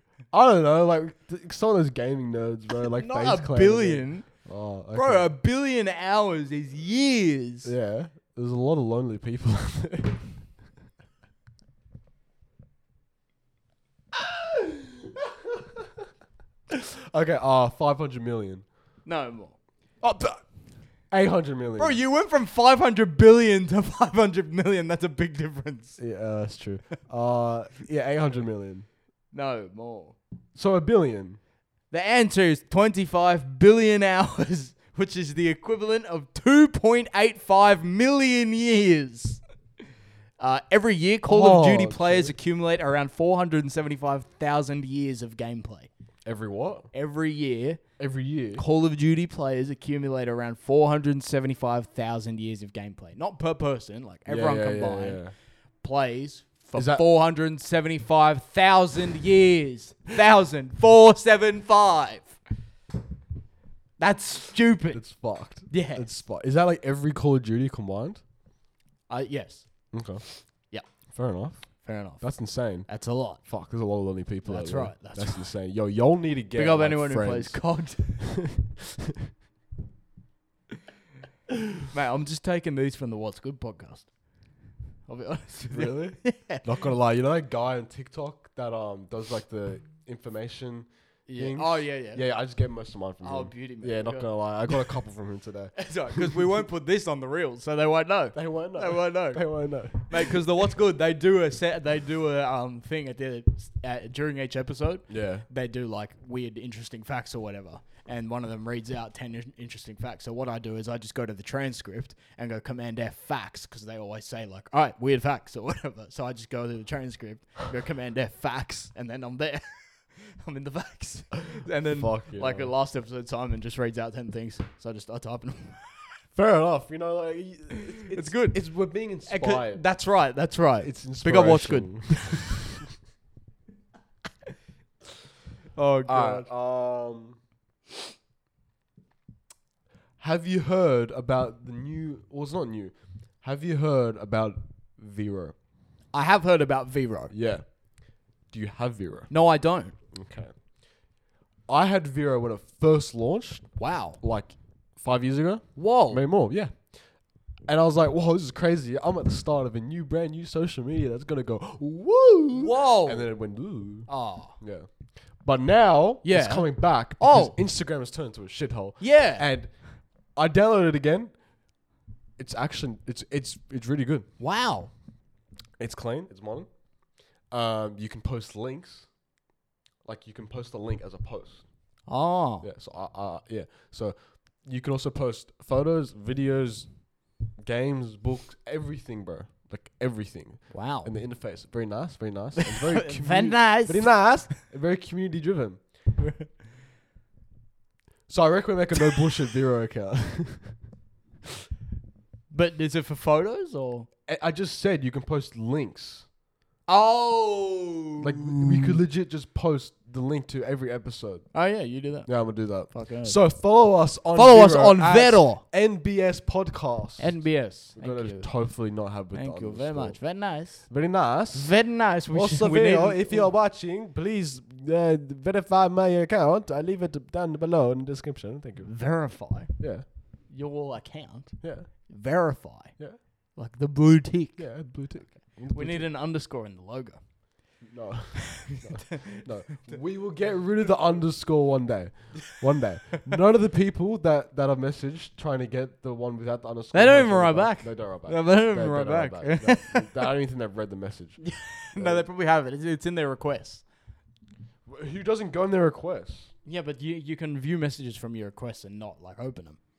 I don't know. Like, th- some of those gaming nerds, bro. Like, Not FaZe a Clan and- billion, Oh, okay. bro. A billion hours is years. Yeah. There's a lot of lonely people out there. okay, uh, 500 million. No more. Oh, 800 million. Bro, you went from 500 billion to 500 million. That's a big difference. Yeah, uh, that's true. Uh, yeah, 800 million. No, more. So a billion. The answer is 25 billion hours, which is the equivalent of 2.85 million years. Uh, every year, Call of Duty Oh, players accumulate around 475,000 years of gameplay. Every what? Every year, Every year. Call of Duty players accumulate around 475,000 years of gameplay. Not per person, like everyone combined. plays for Is that- 475,000 years. Thousand four seven five. That's stupid. It's fucked. Yeah. It's fucked. Is that like every Call of Duty combined? Uh, yes. Okay. Yeah. Fair enough. Fair enough. That's insane. That's a lot. Fuck, there's a lot of lonely people That's out there. right, that's right. insane. Yo, y'all need to get Big up like, anyone who plays friends. COD. Mate, I'm just taking these from the What's Good podcast. I'll be honest with you. Really? Not gonna lie, you know that guy on TikTok that um does like the information. Yeah. Things? Oh, yeah, yeah. Yeah, I just get most of mine from Oh, him. beauty, man. Yeah, not God. gonna lie, I got a couple from him today. Because we won't put this on the reels, so they won't know. They won't know. They won't know. They won't know. Mate, because the what's good, they do a set, they do a um thing at the at, during each episode. Yeah. They do like weird, interesting facts or whatever, and one of them reads out ten in- interesting facts. So what I do is I just go to the transcript and go Command F facts because they always say like, all right, weird facts or whatever. So I just go to the transcript, go Command F facts, and then I'm there. I'm in the facts, and then Fuck yeah. like the last episode, Simon just reads out ten things. So I just I type them. Fair enough. You know, like y- it's, It's good. It's we're being inspired. that's right. That's right. it's inspirational. Big up what's good. oh Alright, um, have you heard about the new? Well, it's not new. Have you heard about Vero? I have heard about Vero. Yeah. Do you have Vero? No, I don't. Okay. I had Vero when it first launched, Wow. like five years ago. Whoa. Maybe more, yeah. And I was like, whoa, this is crazy. I'm at the start of a new, brand new social media that's going to go, woo. Whoa. And then it went, ooh. oh. Yeah. But now Yeah. it's coming back because Oh. Instagram has turned into a shithole. Yeah. And I downloaded it again. It's actually, it's, it's, it's really good. wow. It's clean. It's modern. Um, you can post links. Like you can post a link as a post. Oh. Yeah. So I, I yeah. So you can also post photos, videos, games, books, everything, bro. Like everything. Wow. And the interface, very nice, very nice. It's very Very commu- nice. Very nice. and very community driven. So I reckon we make a no bullshit Vero account. But is it for photos or? I- I just said you can post links. Oh. Like we could legit just post the link to every episode. Oh yeah, you do that. Yeah, I'm gonna do that. Fucking hell. So follow us on Follow us Vero on at Vero. NBS Podcast. NBS. We're Thank gonna you. totally not have with the Thank you very underscore. much. Very nice. Very nice. Very nice. We Watch should- the we video. need- If you're watching, please uh, verify my account. I leave it down below in the description. Thank you. verify Yeah, your account, yeah, verify yeah, like the blue tick. yeah. Blue tick. We need an underscore in the logo. No. no, no. We will get rid of the underscore one day. One day. None of the people that that are messaged trying to get the one without the underscore. They don't have even to write reply. back. They don't write back. No, they don't They- even they write don't back. write back. No, I don't even think they've read the message. no, they probably have it. It's, it's in their requests. Who doesn't go in their requests? Yeah, but you you can view messages from your requests and not like open them.